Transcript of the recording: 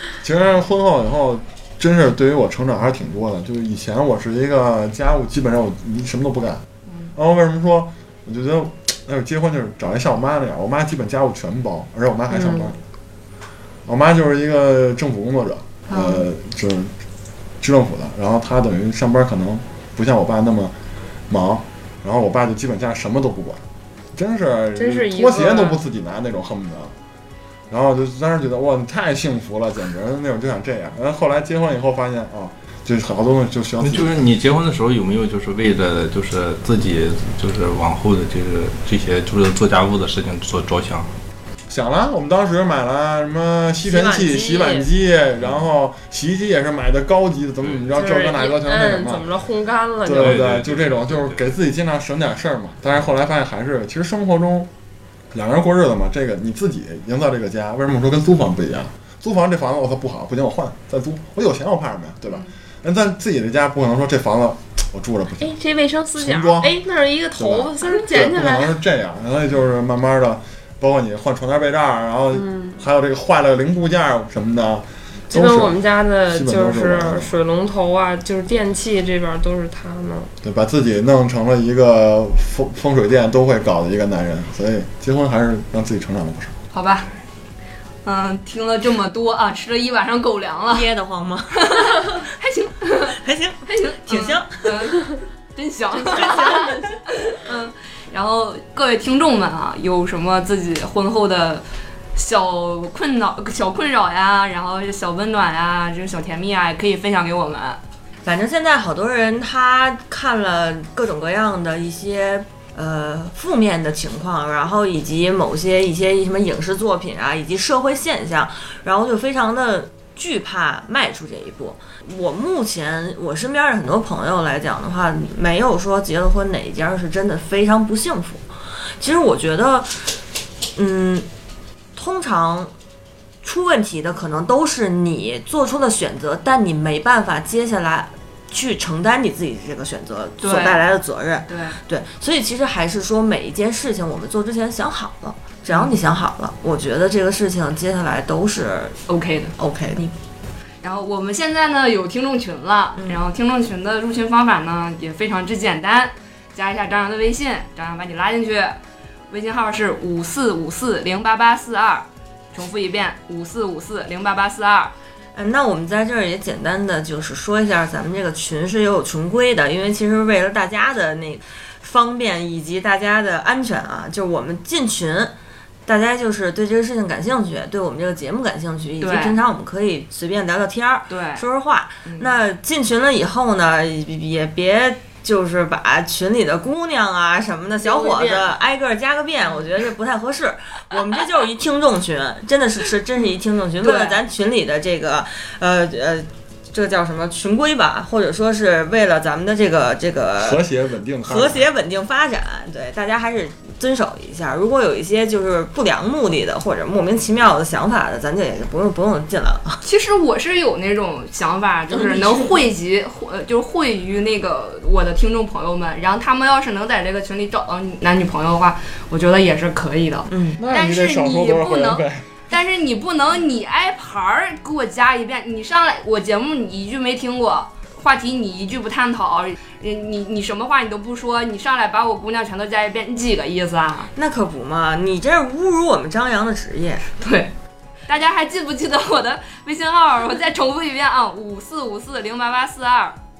其实婚后以后，真是对于我成长还是挺多的。就是以前我是一个家务，基本上我什么都不干。嗯然后为什么说，我就觉得，哎呦，结婚就是找一像我妈那样，我妈基本家务全包，而且我妈还上班。嗯我妈就是一个政府工作者，呃，就是支政府的。然后她等于上班可能不像我爸那么忙，然后我爸就基本家什么都不管，真是真是一拖鞋个都不自己拿那种，恨不得。然后就当时觉得哇，你太幸福了，简直那种就想这样。然后后来结婚以后发现啊，就是好多东西就需要自己就是你结婚的时候有没有就是为了就是自己就是往后的这个这些就是做家务的事情做着想？想了，我们当时买了什么吸尘器、洗洗碗碗机，然后洗衣机也是买的高级的，怎么怎么着，就是这一个那个全那什摁怎么么。着烘干了对就，对对对就这种，就是给自己尽量省点事儿嘛。但是后来发现还是，其实生活中两个人过日子嘛，这个你自己营造这个家，为什么我说跟租房不一样？租房这房子我操不好，不行我换再租，我有钱我怕什么呀，对吧？那嗯咱自己的家不可能说这房子我住着不行哎，，这卫生死角重装，哎，那儿一个头发丝儿对，捡不起可能来，是这样。然后就是慢慢的，包括你换床单被罩儿，然后还有这个坏了零部件儿什么的，基都本是我们家的基本都就是是我水龙头啊，就是电器这边都是他们。对，把自己弄成了一个风风水店都会搞的一个男人。所以结婚还是让自己成长了不少。好吧，嗯，听了这么多啊，吃了一晚上狗粮了， 噎得慌 吗？还行， 还行，还行，哎挺嗯香。嗯，真香， 嗯，然后各位听众们啊，有什么自己婚后的小困扰、小困扰呀，然后小温暖呀，这种小甜蜜啊，也可以分享给我们。反正现在好多人他看了各种各样的一些呃负面的情况，然后以及某些一些什么影视作品啊，以及社会现象，然后就非常的惧怕迈出这一步。我目前我身边的很多朋友来讲的话，没有说结了婚哪一家是真的非常不幸福。其实我觉得，嗯，通常出问题的可能都是你做出的选择，但你没办法接下来去承担你自己这个选择对所带来的责任。对，对，所以其实还是说每一件事情我们做之前想好了，只要你想好了，我觉得这个事情接下来都是 OK 的。 OK 的。然后我们现在呢有听众群了，然后听众群的入群方法呢也非常之简单，加一下张扬的微信，张扬把你拉进去，微信号是五四五四零八八四二，重复一遍五四五四零八八四二。嗯，那我们在这儿也简单的就是说一下，咱们这个群是有群规的，因为其实为了大家的那方便以及大家的安全啊，就是我们进群，大家就是对这个事情感兴趣，对我们这个节目感兴趣，以及对平常我们可以随便聊聊天儿，对，说说话。嗯那进群了以后呢，也也别就是把群里的姑娘啊什么的小伙丢一子遍挨个儿加个遍，我觉得这不太合适。我们这就是一听众群，真的是是真是一听众群。为对了咱群里的这个呃呃。这叫什么群规吧，或者说是为了咱们的这个这个和谐稳定，呃和。谐稳定发展，对大家还是遵守一下。如果有一些就是不良目的的或者莫名其妙的想法的，咱就也不用不用进来了。其实我是有那种想法，就是能汇集，呃就是汇于那个我的听众朋友们，然后他们要是能在这个群里找到男女朋友的话，我觉得也是可以的。嗯，那你得少收多少会员费？但是你不能你挨牌儿给我加一遍，你上来我节目你一句没听过，话题你一句不探讨，你你你什么话你都不说，你上来把我姑娘全都加一遍，你几个意思啊？那可不嘛，你这是侮辱我们张扬的职业。对，大家还记不记得我的微信号？ 我再重复一遍啊，五四五四零八八四二，